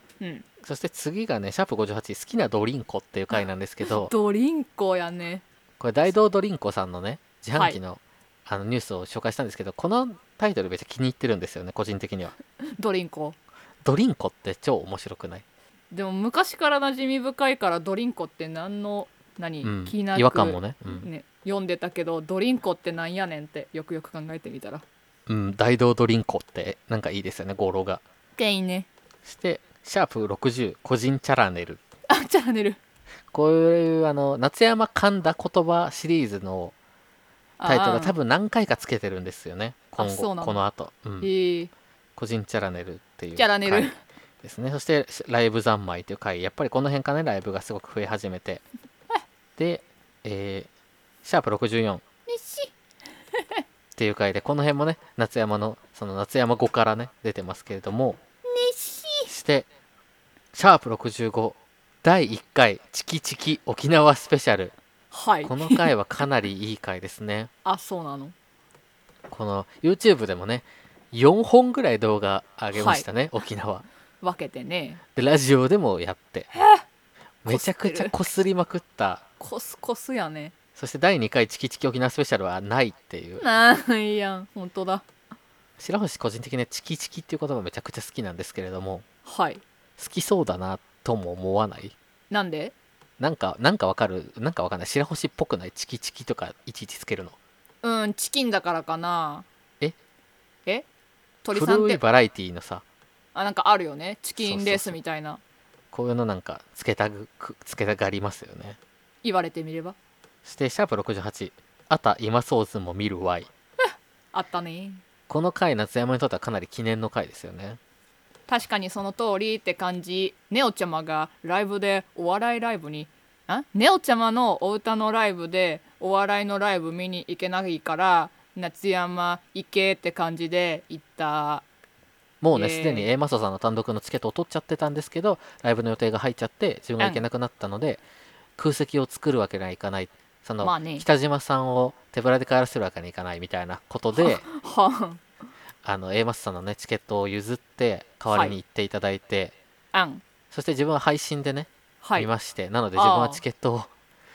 うん。そして次がねシャープ58好きなドリンコっていう回なんですけどドリンコやね。これ大道ドリンコさんのね自販機の,、あのニュースを紹介したんですけどこのタイトルめっちゃ気に入ってるんですよね個人的には。ドリンコ。ドリンコって超面白くない、でも昔から馴染み深いからドリンコって何の何、うん、気なく違和感もね、うん。ね読んでたけどドリンコってなんやねんってよくよく考えてみたら。うん、大道ドリンコってなんかいいですよね語呂が。けいね。そしてシャープ60個人チャラネル。あチャラネル。こういうあの夏山噛んだ言葉シリーズのタイトルが多分何回かつけてるんですよね今後この後、うん。え。ー、個人チャラネルっていうチャラネル。回ですね。そしてライブ三昧という回。やっぱりこの辺からねライブがすごく増え始めて。で、えーシャープ64っていう回でこの辺もね夏山のその夏山語からね出てますけれども。熱ししてシャープ65第1回チキチキ沖縄スペシャル。はい。この回はかなりいい回ですね。あそうなの。この YouTube でもね4本ぐらい動画上げましたね、沖縄。分けてね。でラジオでもやって。めちゃくちゃこすりまくった。コスコスやねそして第2回チキチキ沖縄スペシャルはないっていう。ないやん本当だ。白星個人的にねチキチキっていう言葉めちゃくちゃ好きなんですけれども。はい。好きそうだなとも思わない？なんで？なんかなんかわかる？なんかわかんない？白星っぽくないチキチキとかいちいちつけるの？うんチキンだからかな。え？え？鳥さんって古いバラエティーのさ。あなんかあるよね。チキンレースみたいな。こういうのなんかつけたぐくつけたがりますよね。言われてみればそしてシャープ68あた今ソーズも見るわい。あったね。この回夏山にとってはかなり記念の回ですよね。確かにその通りって感じ。ネオちゃまがライブでお笑いライブにあ？ネオちゃまのお歌のライブでお笑いのライブ見に行けないから夏山行けって感じで行った。もうねすでに A マソさんの単独のチケットを取っちゃってたんですけどライブの予定が入っちゃって自分が行けなくなったので、空席を作るわけにはいかないその、まあね。北島さんを手ぶらで帰らせるわけにはいかないみたいなことで はあ。の A マスさんのねチケットを譲って代わりに行っていただいて、あん。そして自分は配信でね、はい。見ましてなので自分はチケットを